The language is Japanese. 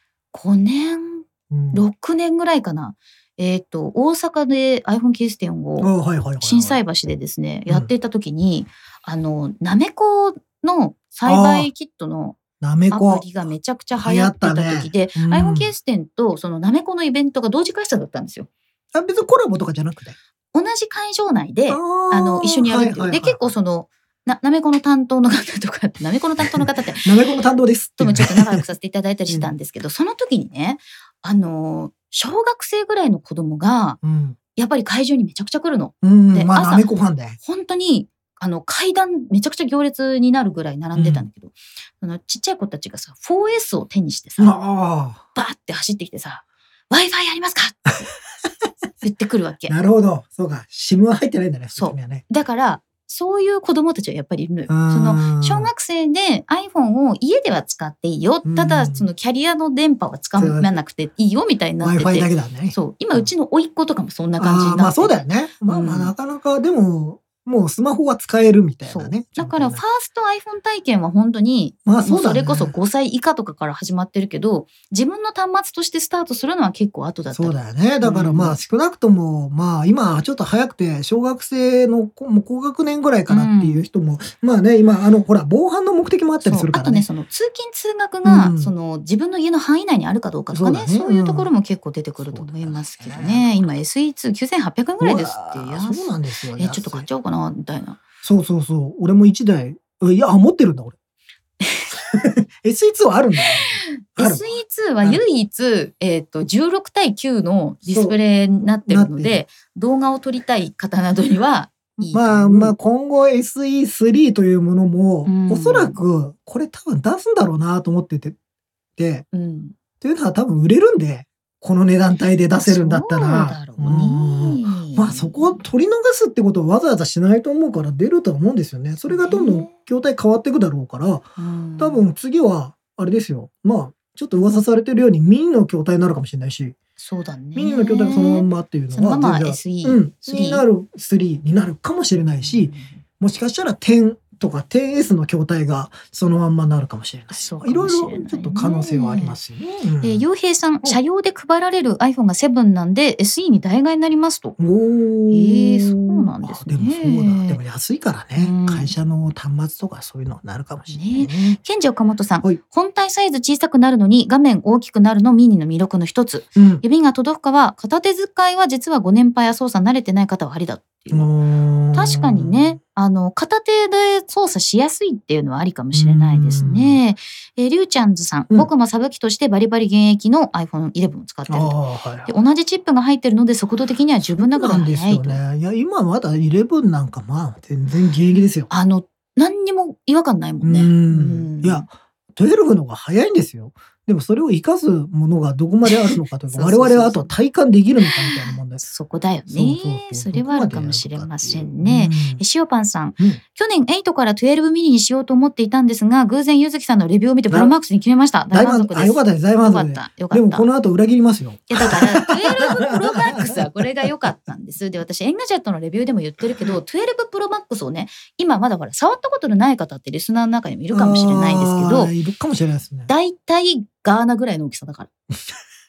15年、うん6年ぐらいかな。えっ、と、大阪で iPhone ケース店あをはいはいはいはい震災橋でですね、うんやっていた時に、あの、なめこの栽培キットのなめアこ。プリがめちゃくちゃ流行ってた時で、流行ったねうん iPhone ケース店とそのなめこのイベントが同時開催だったんですよ。あ別にコラボとかじゃなくて。同じ会場内で、ーあの、一緒にやるっていう。はいはいはで、い結構その、な、なめこの担当の方とかって、なめこの担当の方って、なめこの担当ですっていとうもね。ちょっと仲良くさせていただいたりしたんですけど、その時にね、あのー、小学生ぐらいの子供が、うん。やっぱり会場にめちゃくちゃ来るの。うん で。ま朝あ、なめこファンで。本当に、あの、階段めちゃくちゃ行列になるぐらい並んでたんだけど、あの、ちっちゃい子たちがさ、4S を手にしてさ、あバーって走ってきてさ、Wi-Fi ありますかって言ってくるわけあ。。なるほど。そうか。SIM は入ってないんだね。そう時にはね。だから、そういう子供たちはやっぱりいるのよ。そうんの、小学生で iPhone を家では使っていいよ。ただ、うんそのキャリアの電波は使わなくていいよみたいになっ Wi-Fi てだて。けだね。そう。今、うちの甥っ子とかもそんな感じにあなっあてまあそうだよね。まあまあうんなかなか、でも、もうスマホは使えるみたいそうなね。だから、ファー状スト iPhone 体験は本当に、まあもそううだそねれこそ5歳以下とかから始まってるけど、自分の端末としてスタートするのは結構後だ態ったそりうだよね。だからまうあ少なくとも、まあ今ちょっと早くて、小学生の子もう高学年ぐらいかなっていう人も、まあね、今、あの、ほら、防犯の目的もあったりすそうるあかとらねね。その通勤通学が、うんその自分の家の範囲内にあるかどうかとかねそうそだうねいうところも結構出てくると思いますけどね、今 SE29800 円ぐらいですってうわ安ーいそうなんですよ。えちょっと買っちゃおうかなみたいなそうそうそう。俺も一台、いや、あ持ってるん だ、俺。SE2 はあるんだよ。ある SE2 は唯一、えー、と16対9のディスプレイになってるそうのなってで動画を撮りたい方などにはいいと思うまあまあ今後 SE3 というものも、うんおそらくこれ多分出すんだろうなと思ってて、で、うん、というのは多分売れるんで、この値段帯で出せるんだったら。そうだろうね。まあそこを取り逃すってことをわざわざしないと思うから出るとは思うんですよね。それがどんどん筐体変わっていくだろうから、うん多分次は、あれですよ。まあ、ちょっと噂されてるようにミニの筐体になるかもしれないし、そうだね。ミニの筐体がそのまんまっていうそののは、まま全然 SE、うん、 3 3になる、3になるかもしれないし、もしかしたら10とか 10S の筐体がそのまんまになるかもしれない。そうかいろもいしれろないねちょっと可能性はありま。すよね。うんえー、洋平さん、車両で配られる iPhone が7なんで SE に代替になりますと。おえーそうなんですねあでもそうだ。でも安いからね、うん会社の端末とかそういうのはなるかもしれないね。ケンジ岡本さん、はい本体サイズ小さくなるのに画面大きくなるのミニの魅力の一つ。うん指が届くかは片手使いは実はご年配や操作慣れてない方はありだっていう。うん確かにね。、あの、片手で操作しやすいっていうのはありかもしれないですね。えー、りゅうちゃんずさん、うん僕もサブ機としてバリバリ現役の iPhone11 を使ってあるあと。はいはいで同じチップが入ってるので速度的には十分ながらなんです速いよと。ね。いや今まだ11なんかまあ全然現役ですよ。あの、何にも違和感ないもうんね。んうんいや12の方が早いんですよ。でもそれを生かすものがどこまであるのかというか そうそう我そうそう々はあと体感できるのかみたいな問題。そこ だよね。それはあるかもしれませんね。ねえ塩パンさん、うん去年8から12ミリにしようと思っていたんですが、偶然ゆずきさんのレビューを見てプロマックスに決めました。大大満満足足です。あよかったです大よ満か足っです。た。よかでっもた。この後裏切りますよ。いやだから、12プロマックスはこれが良かったんです。で、私、エンガジェットのレビューでも言ってるけど、12プロマックスをね、今まだほら、触ったことのない方ってリスナーの中にもいいるかもしれないですけど、いるかもしれないですね。大体ガーナぐらいの大きさだから。